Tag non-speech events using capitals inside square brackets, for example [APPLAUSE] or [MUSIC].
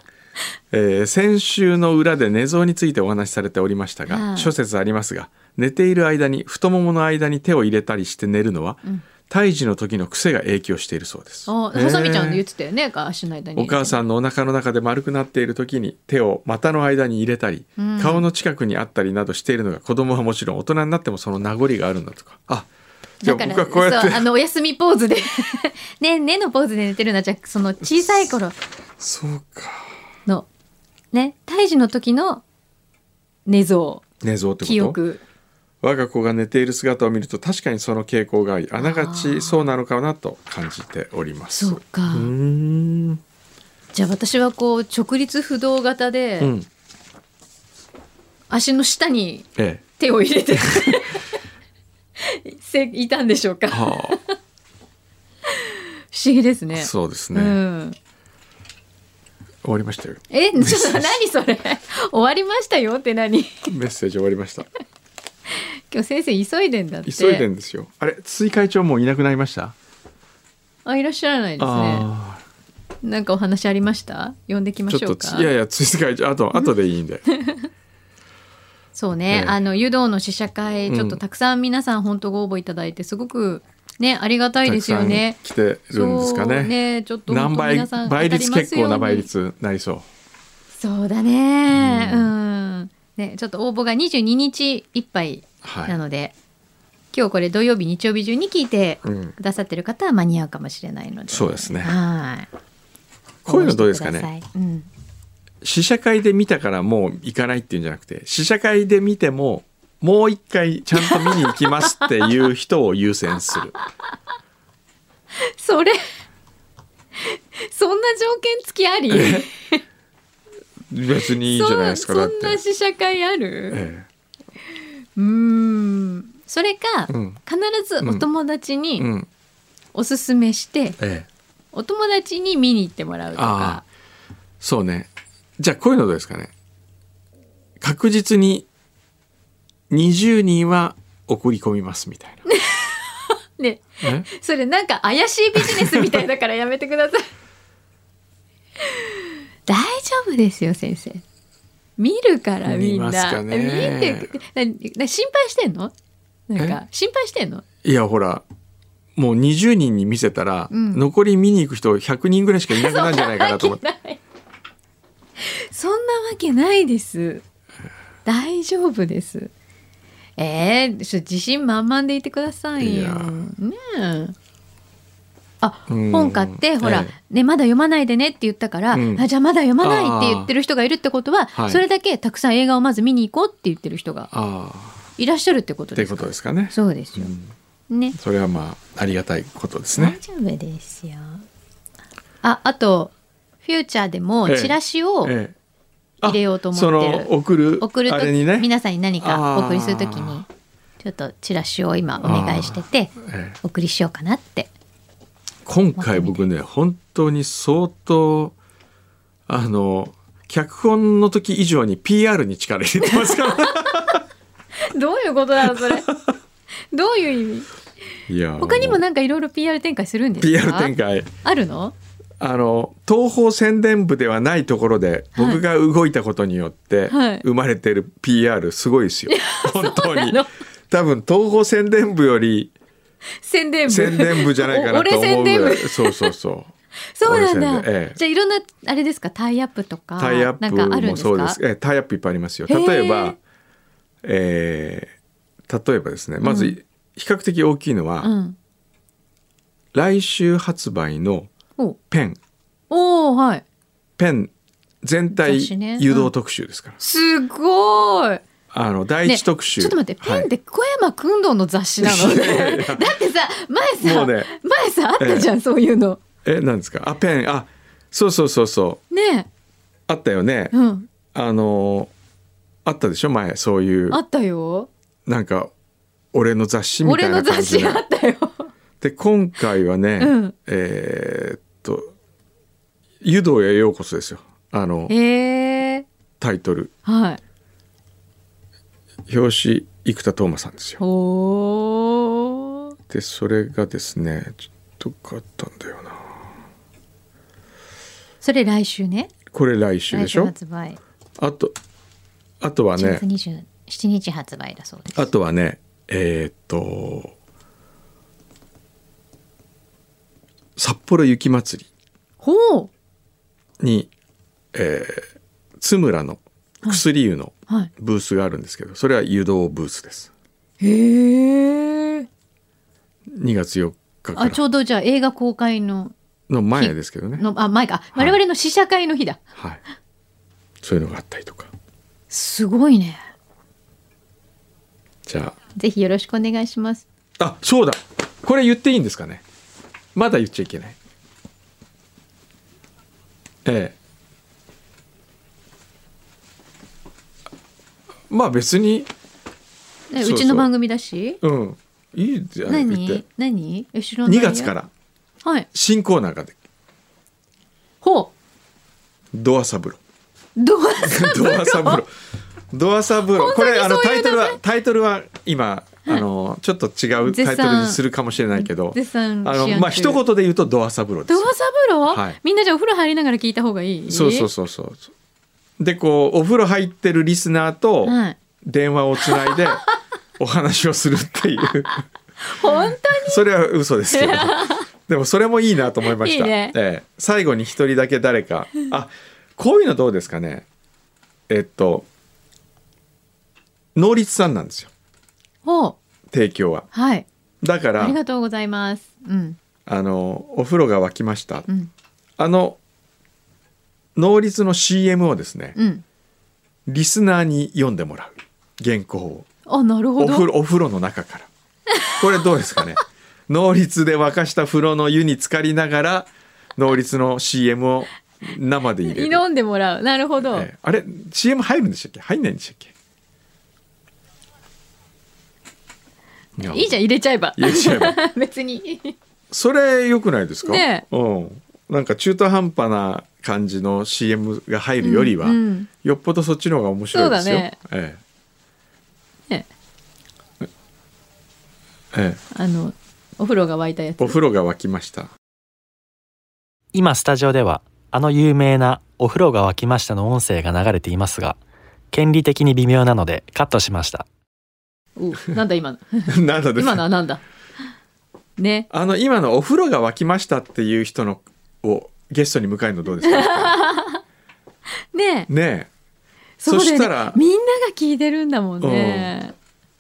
えー先週の裏で寝相についてお話しされておりましたが、はい諸説ありますが寝ている間に太ももの間に手を入れたりして寝るのは、胎児の時の癖が影響しているそうですあ、ハサミちゃんで言ってたよね。か足の間に。お母さんのお腹の中で丸くなっている時に手を股の間に入れたり、顔の近くにあったりなどしているのが子供はもちろん大人になってもその名残があるんだとかあじゃあだか僕はこらうやってそうあのお休みポーズで [LAUGHS] ねねのポーズで寝てるのはじゃあその小さい頃そうかのね胎児の時の寝相寝相ってこと記憶我が子が寝ている姿を見ると確かにその傾向がありあながちそうなのかなと感じておりますそうかうーんじゃあ私はこう直立不動型で、うん足の下に [LAUGHS] ええ手を入れ [LAUGHS] てせいたんでしょうか不思は議ですねあそうですね、うん、終わりましたよえちょっ [LAUGHS] と何それ終わりましたよって何メッセージ終わりました今日先生急いでんだって急いでんですよあれ辻会長もういなくなりましたあいらっしゃらないですねああなんかお話ありました呼んできまちしょょうっかといやいや辻会長あ [LAUGHS] とあとでいいんでそうね、ええあの湯道の試写会ちょっとたくさん皆さん本当ご応募いただいてすごくねありがたいですよね。たくさん来てるんですかそねうねちょっと何本当倍皆さん当た倍りま率すように結構な倍率なりそうそうだねうん、ねちょっと応募が22日いっぱいはいなので、今日これ土曜日日曜日中に聞いてうんくださってる方は間に合うかもしれないので、そうですねはいこういうのどうですかね応募してくださいうん、試写会で見たからもう行かないっていうんじゃなくて試写会で見てももう一回ちゃんと見に行きますっていう人を優先するそれそんな条件付きあり別にいいじゃないですかそだうってそんな試写会ある、えうーんそれか、うん必ずお友達えにうんおすすめして、ええお友達に見に行ってもらうとあかあそうねじゃあこういうのどうですかね確実に20人は送り込みますみたいね [LAUGHS] なえそれなんか怪しいビジネスみたいだからやめてくだ [LAUGHS] さい大丈夫ですよ先生見るからみんな見ますかね見てなな心配してんのなんか心配してんのいやほらもう20人に見せたら、ん残り見に行く人100人ぐらいしかいなくなるんじゃないかなと思ってそんなわけないです。大丈夫です。えー、ちょ自信満々でいてくださいいよ。やねえ。あ、うん本買ってほら、えねまだ読まないでねって言ったから、うんあじゃあまだ読まないって言ってる人がいるってことは、はいそれだけたくさん映画をまず見に行こうって言ってる人がああいらっしゃるってことってでいうすことか。ですかね。そうですよ。ね。それはまあありがたいことです大ね。丈夫ですよ。あ、あとフューチャーでもチラシを、ええあ入れようと思ってそるの送る送るあとき、れにね。皆さんに何かあーお送りするときにちょっとチラシを今お願いしててええお送りしようかなって今回僕ね本当に相当あの脚本の時以上に PR に力入れてますから。どういうことなのそ [LAUGHS] れどう [LAUGHS] いう意味い [LAUGHS] や他にもなんかいろいろ PR 展開するんですか PR 展開あるのあの東方宣伝部ではないところではい僕が動いたことによってはい生まれてる PR すごいですよ、本当にの多分東方宣伝部より宣伝部宣伝部じゃないかなとお俺思宣うぐ伝らい部そうそうそうそうなん俺宣だ、伝ええじゃあいろんなあれですかタイアップとかタイアッなんかあプるんもですそうかです。えタイアップいっぱいありますよ。へー例えば、えー例えばですね、まうず比較的大きいのは、うん来週発売のおペン、おーはいペン全体雑誌ねうん誘導特集ですから。すごーいあの第ね一特集。ちょっと待って、はいペンって小山君堂の雑誌なのだってさ前もさ、うね前さあったじゃん、そういうのえなんですかあペンあそうそうそうそうねあったよね、えうんあのあったでしょ前そういうあったよなんか俺の雑誌みた俺いのな感雑じ誌であったよで今回はね、うんえーっと「湯道へようこそ」ですよあのへえタイトルはい表紙生田斗真さんですよほーでそれがですねちょっと変わったんだよなそれ来週ねこれ来週で来し週ょ発売あとあとは1ね月27日発売だそうですあとはねえーっと札幌雪まつりほうに、えー、津村の薬湯のはいブースがあるんですけどそれは湯道ブースですへえ2月4日かあらちょうどじゃあ映画公開のの前ですけどね、のあ前か我々の試写会の日だ、はい、そういうのがあったりとかすごいねじゃぜひよろしくお願いしますああそうだこれ言っていいんですかねまだ言っちゃいけないええまあ別にねそうそううちの番組だしうんいいじゃない言っ何て何え知らない2よ月からはい新コーナーがでほうドアサブロドアサブ [LAUGHS] ロドアサブロ。ドアサブロ。これあのそうタいうイトルはタイトルは今あのちょっと違うタイトルにするかもしれないけど、絶賛あの思案まあ中一言で言うとドアサブロですド。アサブロ、はいみんなじゃあお風呂入りながら聞いた方がいいそうそうそうそう。でこうお風呂入ってるリスナーとはい電話をつないでお話をするっていう。本それは嘘です [LAUGHS] けど。でもそれもいいなと思いました。いいねええ最後に一人だけ誰か。あ、こういうのどうですかね。えっと。能率さんなんですよ。ほう提供は。はいだかあらり。がとうございますうんあの、お風呂が沸きました。うんあの。能率の CM をですね、うんリスナーに読んでもらう原稿をあなるほおど風呂お風呂の中からこれどうです [LAUGHS] かね能率で沸かした風呂の湯に浸かりながら能率の CM を生で入れる、飲んでもらうなるほど、ええあれ CM 入るんでしたっけ入んないんでしたっけいいじゃん入れちゃえば入れちゃえば [LAUGHS] 別にそれ良くないですか、ねうん、なんか中途半端な感じの CM が入るよりは、うんうんよっぽどそっちの方が面白いですよ。そうだねええねええ、あのお風呂が沸いたやつお風呂が沸きま [LAUGHS] した。今スタジオではあの有名な「お風呂が沸きました」の音声が流れていますが権利的に微妙なのでカットしましたおなんだ今のなん [LAUGHS] だです今のはなんだねあの今のお風呂が沸きましたっていう人のをゲストに迎えるのどうです [LAUGHS] か。ねねえ、そうだよそねしたらみんなが聞いてるんだもんね、